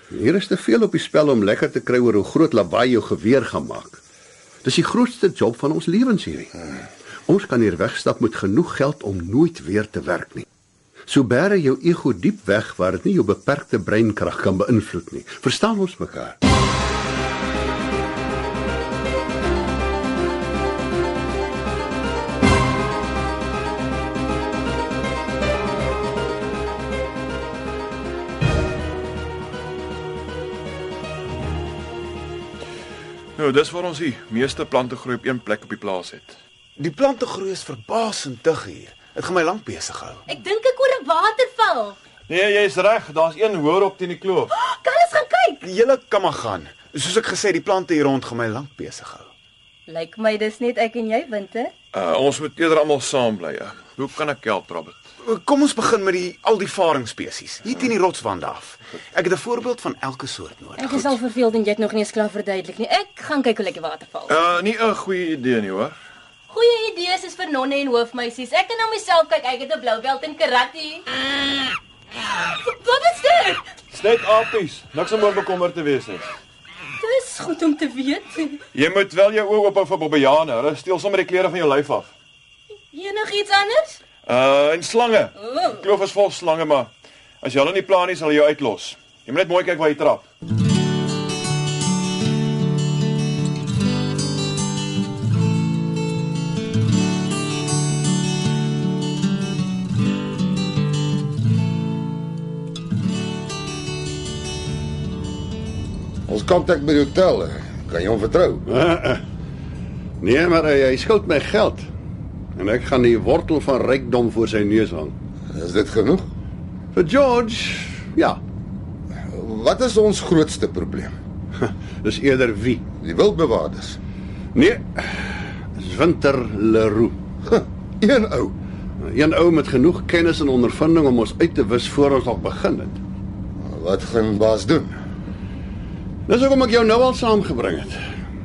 Hier is te veel op die spel om lekker te kry oor hoe groot lawaai jou geweer gaan maak. Dis die grootste job van ons lewens hierdie. Ons kan hier wegstap met genoeg geld om nooit weer te werk nie. So bære jou ego diep weg waar dit nie jou beperkte breinkrag kan beïnvloed nie. Verstaan ons mekaar? Nou, dis waar ons die meeste plante groei op een plek op die plaas het. Die plante groei is verbaasend dig hier. Dit gaan my lank besig hou. Ek dink ek hoor 'n waterval. Nee, jy's reg. Daar's een hoër op teen die kloof. Kan ons gaan kyk? Die hele kan maar gaan. Soos ek gesê, die plante hier rond gaan my lank besig hou. Lyk my dis net ek en jy Winter. Uh, ons moet eerder almal saam bly. Uh. Hoe kan ek help, Robert? Kom ons begin met die al die varingspesies. Hier teen die rotswand af. Ek het 'n voorbeeld van elke soort nodig. Ek is al verveeld en jy het nog nie eens klaar verduidelik nie. Ek gaan kyk hoe lyk die waterval. Uh, nie 'n goeie idee nie, hoor. Goeie idees is vir nonne en hoofmeisies. Ek kan na myself kyk. Ek het 'n blou belt in karate. Wat is dit? Net apies. Niks om oor bekommerd te wees nie. Dis goed om te weet. Jy moet wel jou oë oop hou vir bobbejane. Hulle steel sommer die klere van jou lyf af. Enigiets anders? Uh, en slange. O. Die Kloof is vol slange, maar as jy hulle nie plan nie, sal hulle jou uitlos. Jy moet net mooi kyk waar jy trap. Ons kontak by die hotel. eh, Kan jy hom vertrou? Nee, maar hy, hy skuld my geld. En ek gaan die wortel van rykdom voor sy neus hang. Is dit genoeg? Vir George, ja, Wat is ons grootste probleem? dis eerder wie. Die wildbewaarders. Nee, dis Winter Leroux. Huh, Een ou. Een ou met genoeg kennis en ondervinding om ons uit te wis voor ons nog begin het. Wat gaan baas doen? Dis hoekom ek jou nou al saamgebring het.